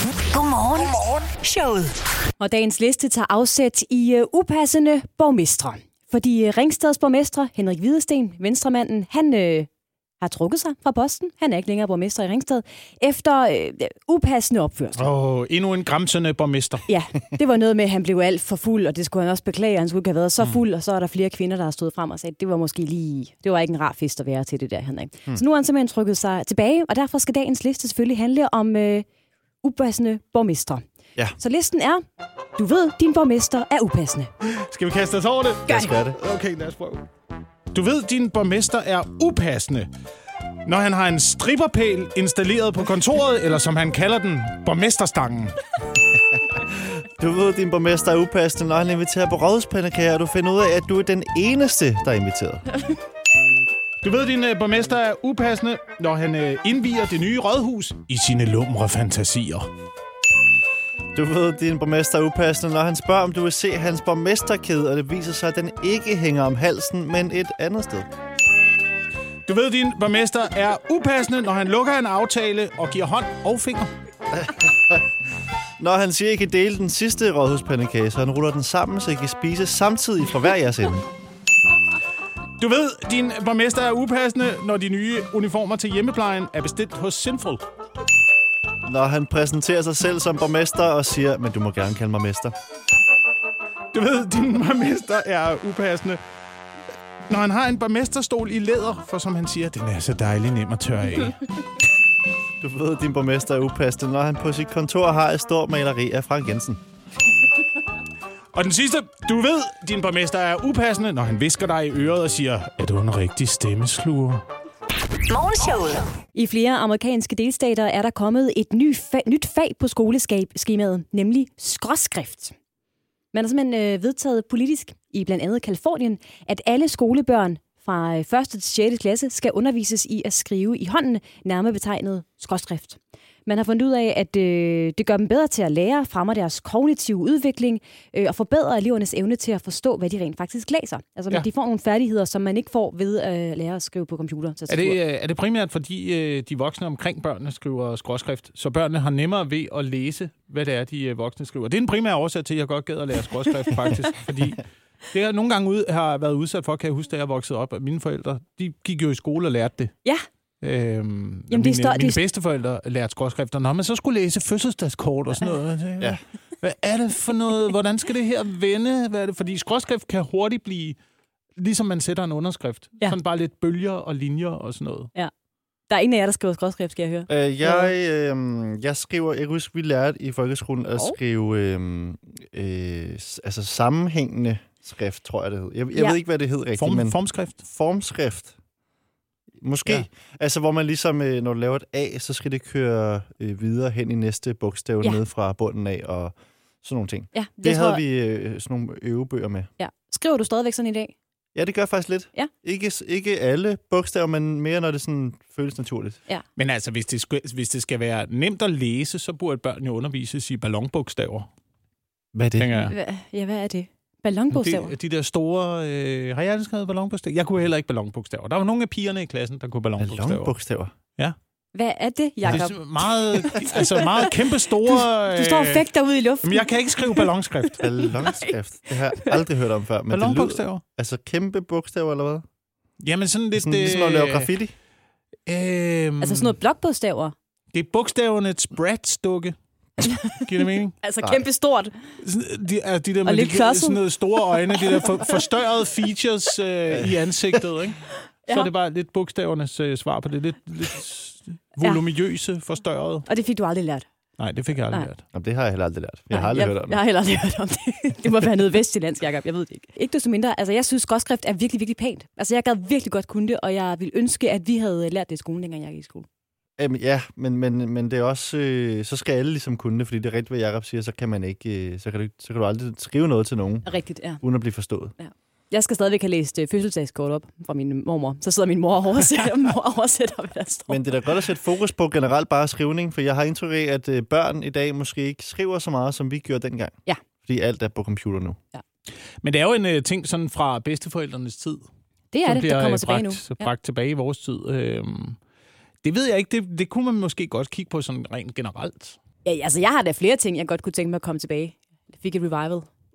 Godmorgen. Godmorgen. Showet. Og dagens liste tager afsæt i uh, upassende borgmestre. Fordi uh, Ringsteds borgmester, Henrik Hvidesten, venstremanden, han øh, har trukket sig fra posten. Han er ikke længere borgmester i Ringsted. Efter øh, upassende opførsel. og endnu en græmsende borgmester. Ja, det var noget med, at han blev alt for fuld, og det skulle han også beklage, han skulle ikke have været så fuld, og så er der flere kvinder, der har stået frem og sagt, det var måske lige, det var ikke en rar fest at være til det der, Henrik. Mm. Så nu har han simpelthen trykket sig tilbage, og derfor skal dagens liste selvfølgelig handle om øh, upassende borgmestre. Ja. Så listen er, du ved, din borgmester er upassende. Skal vi kaste os over det? Gør Skal jeg det? Okay, lad os prøve. Du ved, din borgmester er upassende, når han har en stripperpæl installeret på kontoret, eller som han kalder den, borgmesterstangen. Du ved, din borgmester er upassende, når han inviterer på rådhuspandekager, og du finder ud af, at du er den eneste, der er inviteret. Du ved, din øh, borgmester er upassende, når han øh, indviger det nye rådhus i sine lumre fantasier. Du ved, din borgmester er upassende, når han spørger, om du vil se hans borgmesterkæde, og det viser sig, at den ikke hænger om halsen, men et andet sted. Du ved, din borgmester er upassende, når han lukker en aftale og giver hånd og finger. Når han siger, at I kan dele den sidste rådhuspandekage, så han ruller den sammen, så I kan spise samtidig fra hver jeres ende. Du ved, din borgmester er upassende, når de nye uniformer til hjemmeplejen er bestilt hos Sinful. Når han præsenterer sig selv som borgmester og siger, men du må gerne kalde mig mester. Du ved, din borgmester er upassende. Når han har en borgmesterstol i læder, for som han siger, den er så dejlig nem at tørre af. Du ved, din borgmester er upassende, når han på sit kontor har et stort maleri af Frank Jensen. Og den sidste, du ved, din borgmester er upassende, når han visker dig i øret og siger, er du en rigtig stemmesluger? Morgenshowet. I flere amerikanske delstater er der kommet et ny fa- nyt fag på skoleskemaet, nemlig skråskrift. Man har simpelthen øh, vedtaget politisk i blandt andet Kalifornien, at alle skolebørn fra 1. til 6. klasse skal undervises i at skrive i hånden, nærmere betegnet skråskrift. Man har fundet ud af, at øh, det gør dem bedre til at lære, fremmer deres kognitive udvikling øh, og forbedrer elevernes evne til at forstå, hvad de rent faktisk læser. Altså, Ja. ja. de får nogle færdigheder, som man ikke får ved øh, at lære at skrive på computer. Er det, øh, er det primært, fordi øh, de voksne omkring børnene skriver skråskrift, så børnene har nemmere ved at læse, hvad det er, de øh, voksne skriver? Det er en primær årsag til, at jeg godt gad at lære skråskrift, faktisk. Fordi det, jeg nogle gange ud, har været udsat for, kan jeg huske, da jeg voksede op, at mine forældre, de gik jo i skole og lærte det. Ja, Øhm, Jamen, det er mine, det stort- mine det er- bedsteforældre lærte skråskrifter. Nå, men så skulle læse fødselsdagskort og sådan noget. Ja. Ja. Hvad er det for noget? Hvordan skal det her vende? Hvad er det? Fordi skråskrift kan hurtigt blive, ligesom man sætter en underskrift. Ja. Ja. Sådan bare lidt bølger og linjer og sådan noget. Der er ingen af jer, der skriver skrådskrift, skal jeg høre. Øh, jeg, øh, jeg skriver, jeg kan huske, vi lærte i folkeskolen at Hov. skrive øh, øh, s- altså sammenhængende skrift, tror jeg det hed. Jeg, jeg Ja. ja. ved ikke, hvad det hed rigtigt, Form, men formskrift. formskrift. Måske. Ja. Ja. Altså, hvor man ligesom, øh, når du laver et A, så skal det køre øh, videre hen i næste bogstav Ja. ja. ned fra bunden af, og sådan nogle ting. Ja, Det havde vi øh, sådan nogle øvebøger med. Ja. Skriver du stadigvæk sådan i dag? Ja, det gør jeg faktisk lidt. Ja. Ikke, s- ikke alle bogstaver, men mere, når det sådan føles naturligt. Men altså, hvis det, skal, hvis det skal være nemt at læse, så burde børn jo undervises i ballonbogstaver, Hvad er det? tænker jeg. Hva, ja, hvad er det? Ballonbogstaver? De, de der store... Øh, har jeg aldrig skrevet ballonbogstaver? Jeg kunne heller ikke ballonbogstaver. Der var nogle af pigerne i klassen, der kunne ballonbogstaver. Ballonbogstaver. Hvad er det, Jacob? Det er meget, altså meget kæmpe store... Du står og øh, fægter ud i luften. Jamen, jeg kan ikke skrive ballonskrift. Ballonskrift. det har jeg aldrig hørt om før. Men det lyder, Ballonbogstaver. altså kæmpe bogstaver, eller hvad? Det Jamen, sådan er lidt... sådan, ligesom når du laver graffiti. Øh, Altså sådan noget blokbogstaver. Det er bogstavernes bratstukke. Giver det mening? Altså Nej. kæmpe stort. Sådan, øh, De, er de der, med lidt de, klodset. sådan noget store øjne, de der for, forstørrede features øh, i ansigtet, ikke? Så Ja. er det bare lidt bogstavernes øh, svar på det. Lidt, lidt voluminøse, forstørrede. Og det fik du aldrig lært. Nej, det fik jeg aldrig Nej. lært. Jamen, det har jeg heller aldrig lært. Jeg har Nej, aldrig jeg, hørt om Jeg det. har heller aldrig hørt om det. Det må være noget vestjyllandsk, Jacob. Jeg ved det ikke. Ikke desto mindre. Altså, jeg synes, skråskrift er virkelig, virkelig pænt. Altså, jeg gad virkelig godt kunne det, og jeg ville ønske, at vi havde lært det i skolen, dengang jeg gik i skole. Jamen, ja, men, men, men det er også... Øh, så skal alle ligesom kunne det, fordi det er rigtigt, hvad Jacob siger, så kan man ikke... Øh, så, kan du, ikke- så kan du aldrig skrive noget til nogen, Rigtigt, ja. uden at blive forstået. Jeg skal stadigvæk have læst øh, fødselsdagskort op fra min mormor. Så sidder min mor og oversætter, mor oversætter hvad der står. Men det er da godt at sætte fokus på generelt bare skrivning, for jeg har indtryk af, at øh, børn i dag måske ikke skriver så meget, som vi gjorde dengang. Ja. Fordi alt er på computer nu. Men det er jo en øh, ting sådan fra bedsteforældrenes tid. Det er som det, bliver, der kommer øh, tilbage nu. bragt, bragt tilbage i vores tid. Øhm, det ved jeg ikke. Det, det kunne man måske godt kigge på sådan rent generelt. Ja, altså, jeg har da flere ting, jeg godt kunne tænke mig at komme tilbage. Jeg fik et revival.